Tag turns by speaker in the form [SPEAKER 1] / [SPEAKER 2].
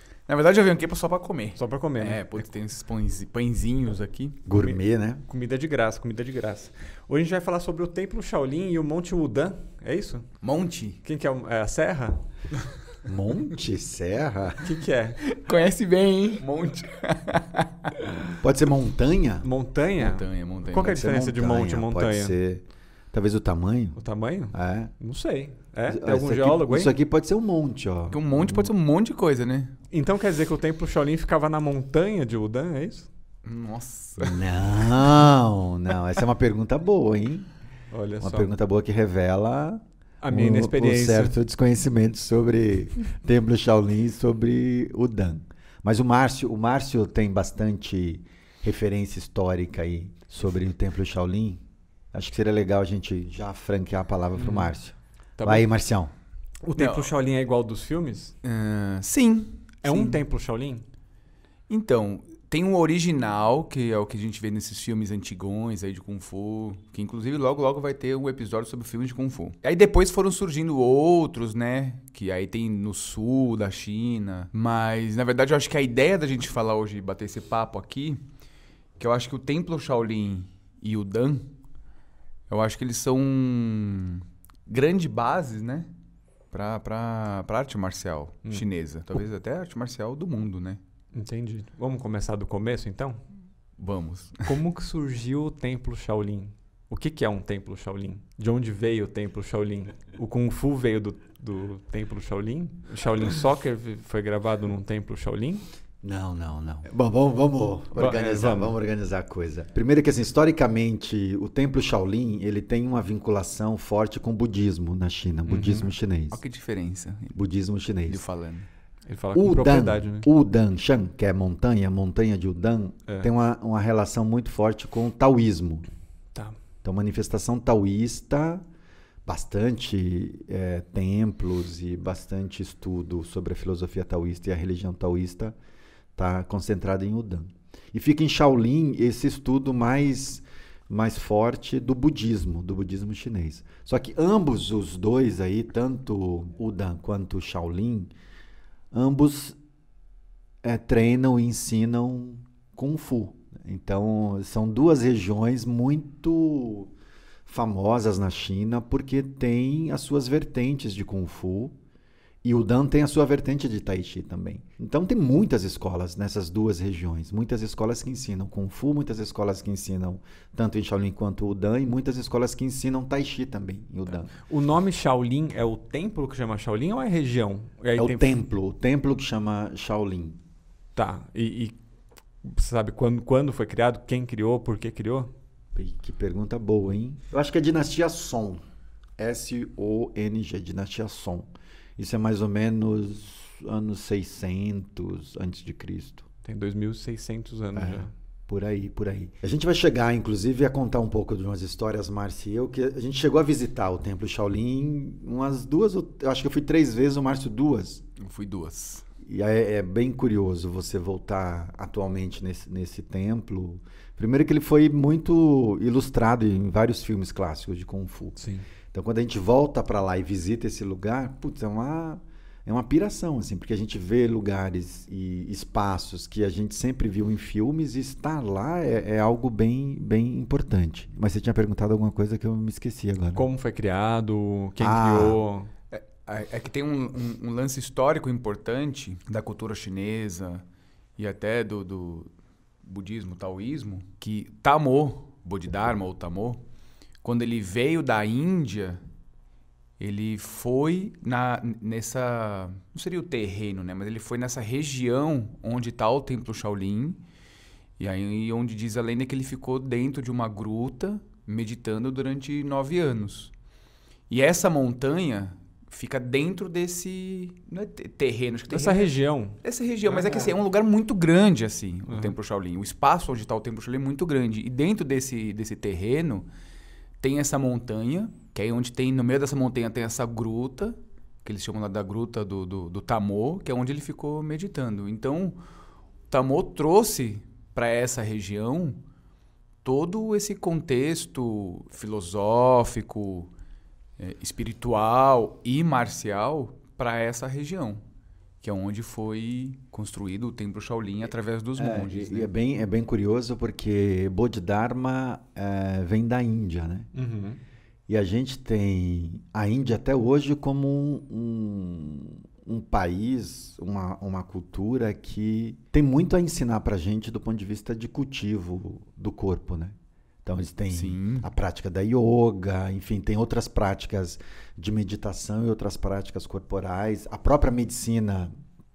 [SPEAKER 1] Na verdade, eu venho aqui só pra comer.
[SPEAKER 2] Só pra comer. né?
[SPEAKER 1] É, putz, tem esses pães- pãezinhos aqui.
[SPEAKER 3] Gourmet, né?
[SPEAKER 2] Comida de graça, comida de graça. Hoje a gente vai falar sobre o Templo Shaolin e o Monte Wudan. É isso?
[SPEAKER 1] Monte.
[SPEAKER 2] Quem que é? o- É a Serra?
[SPEAKER 3] Monte, serra.
[SPEAKER 2] O que que é?
[SPEAKER 1] Conhece bem, hein? Monte.
[SPEAKER 3] Pode ser montanha?
[SPEAKER 2] Montanha?
[SPEAKER 1] Montanha, montanha.
[SPEAKER 2] Qual que é a
[SPEAKER 3] Pode
[SPEAKER 2] diferença de monte e
[SPEAKER 3] Pode
[SPEAKER 2] montanha?
[SPEAKER 3] ser. Talvez o tamanho?
[SPEAKER 2] O tamanho?
[SPEAKER 3] É.
[SPEAKER 2] Não sei. É? Tem algum
[SPEAKER 3] aqui-
[SPEAKER 2] geólogo aí?
[SPEAKER 3] Isso aqui pode ser um monte, ó.
[SPEAKER 1] Porque um monte pode ser um monte de coisa, né?
[SPEAKER 2] Então quer dizer que o Templo Shaolin ficava na montanha de Wudan, é isso?
[SPEAKER 1] Nossa.
[SPEAKER 3] Não, não. Essa é uma pergunta boa, hein?
[SPEAKER 2] Olha
[SPEAKER 3] Uma
[SPEAKER 2] só.
[SPEAKER 3] pergunta boa que revela
[SPEAKER 2] A minha
[SPEAKER 3] um-
[SPEAKER 2] inexperiência.
[SPEAKER 3] um certo desconhecimento sobre Templo Shaolin e sobre o Dan. Mas o Márcio, o Márcio tem bastante referência histórica aí sobre o Templo Shaolin. Acho que seria legal a gente já franquear a palavra para o Márcio.
[SPEAKER 2] Tá
[SPEAKER 3] Vai
[SPEAKER 2] bom.
[SPEAKER 3] aí, Marcião.
[SPEAKER 2] O Templo
[SPEAKER 1] Não.
[SPEAKER 2] Shaolin é igual dos filmes?
[SPEAKER 1] Ah, sim.
[SPEAKER 2] É
[SPEAKER 1] sim.
[SPEAKER 2] um Templo Shaolin?
[SPEAKER 1] Então, tem um original, que é o que a gente vê nesses filmes antigões aí de Kung Fu, que inclusive logo logo vai ter um episódio sobre filmes de Kung Fu. Aí depois foram surgindo outros, né? Que aí tem no sul da China. Mas, na verdade, eu acho que a ideia da gente falar hoje, bater esse papo aqui, que eu acho que o Templo Shaolin e o Dan, eu acho que eles são grande bases, né? Pra, pra, pra arte marcial
[SPEAKER 2] Hum.
[SPEAKER 1] chinesa. Talvez até arte marcial do mundo, né?
[SPEAKER 2] Entendi. Vamos começar do começo, então?
[SPEAKER 1] Vamos.
[SPEAKER 2] Como que surgiu o Templo Shaolin? O que, que é um Templo Shaolin? De onde veio o Templo Shaolin? O Kung Fu veio do, do Templo Shaolin? O Shaolin Soccer foi gravado num Templo Shaolin?
[SPEAKER 3] Não, não, não. Bom, vamos, vamos organizar,
[SPEAKER 2] é, vamos.
[SPEAKER 3] vamos organizar a coisa. Primeiro que assim, historicamente, o Templo Shaolin, ele tem uma vinculação forte com o budismo na China, budismo chinês.
[SPEAKER 1] Olha que diferença
[SPEAKER 3] Budismo
[SPEAKER 1] ele
[SPEAKER 3] chinês.
[SPEAKER 1] falando.
[SPEAKER 2] Ele fala com
[SPEAKER 3] Udan,
[SPEAKER 2] propriedade, né?
[SPEAKER 3] Udan Shan, que é montanha, montanha de Udan,
[SPEAKER 2] É.
[SPEAKER 3] tem uma, uma relação muito forte com o taoísmo.
[SPEAKER 2] Tá.
[SPEAKER 3] Então, manifestação taoísta, bastante eh, templos e bastante estudo sobre a filosofia taoísta e a religião taoísta está concentrado em Udan. E fica em Shaolin esse estudo mais mais forte do budismo, do budismo chinês. Só que ambos os dois aí, tanto Udan quanto Shaolin, ambos eh, treinam e ensinam Kung Fu. Então, são duas regiões muito famosas na China porque tem as suas vertentes de Kung Fu e o Dan tem a sua vertente de Tai Chi também. Então, tem muitas escolas nessas duas regiões. Muitas escolas que ensinam Kung Fu, muitas escolas que ensinam tanto em Shaolin quanto o Dan e muitas escolas que ensinam Tai Chi também em Udan.
[SPEAKER 2] O nome Shaolin é o templo que chama Shaolin ou é região?
[SPEAKER 3] É o
[SPEAKER 2] tem-
[SPEAKER 3] templo, o templo que chama Shaolin.
[SPEAKER 2] Tá. E, e você sabe quando, quando foi criado? Quem criou? Por que criou?
[SPEAKER 3] Que pergunta boa, hein? Eu acho que é dinastia Song. S-O-N-G, dinastia Song. Isso é mais ou menos anos 600 antes de Cristo.
[SPEAKER 2] Tem 2.600 anos
[SPEAKER 3] É.
[SPEAKER 2] já.
[SPEAKER 3] Por aí, por aí. A gente vai chegar, inclusive, a contar um pouco de umas histórias, Márcio e eu, que a gente chegou a visitar o Templo Shaolin umas duas, eu acho que eu fui três vezes, o Márcio duas.
[SPEAKER 1] Eu fui duas.
[SPEAKER 3] E é, é bem curioso você voltar atualmente nesse, nesse templo. Primeiro que ele foi muito ilustrado em vários filmes clássicos de Kung Fu.
[SPEAKER 2] Sim.
[SPEAKER 3] Então, quando a gente volta para lá e visita esse lugar, putz, é uma, é uma piração, assim, porque a gente vê lugares e espaços que a gente sempre viu em filmes e estar lá é, é algo bem, bem importante. Mas você tinha perguntado alguma coisa que eu me esqueci agora.
[SPEAKER 2] Como foi criado? Quem
[SPEAKER 3] Ah.
[SPEAKER 2] criou?
[SPEAKER 1] É, é que tem um, um- um lance histórico importante da cultura chinesa e até do, do budismo, taoísmo, que Tamo, Bodhidharma ou Tamo, quando ele veio da Índia, ele foi na, nessa. Não seria o terreno, né? Mas ele foi nessa região onde está o Templo Shaolin. E aí, onde diz a lenda que ele ficou dentro de uma gruta, meditando durante nove anos. E essa montanha fica dentro desse. Não é te- terreno, acho que
[SPEAKER 2] Essa
[SPEAKER 1] terreno é-
[SPEAKER 2] região.
[SPEAKER 1] essa região, mas é que assim, é um lugar muito grande, assim, o
[SPEAKER 2] Uhum.
[SPEAKER 1] Templo Shaolin. O espaço onde está o Templo Shaolin é muito grande. E dentro desse, desse terreno tem essa montanha, que é onde tem, no meio dessa montanha tem essa gruta, que eles chamam lá da gruta do, do, do Tamô, que é onde ele ficou meditando. Então, Tamô trouxe para essa região todo esse contexto filosófico, é, espiritual e marcial para essa região, que é onde foi construído o templo Shaolin através dos
[SPEAKER 3] É,
[SPEAKER 1] monges.
[SPEAKER 3] e,
[SPEAKER 1] né?
[SPEAKER 3] e é, bem, é bem curioso porque Bodhidharma é, vem da Índia, né?
[SPEAKER 2] Uhum.
[SPEAKER 3] E a gente tem a Índia até hoje como um, um, um país, uma, uma cultura que tem muito a ensinar pra gente do ponto de vista de cultivo do corpo, né? Então eles têm
[SPEAKER 1] Sim.
[SPEAKER 3] a prática da yoga, enfim, tem outras práticas de meditação e outras práticas corporais. A própria medicina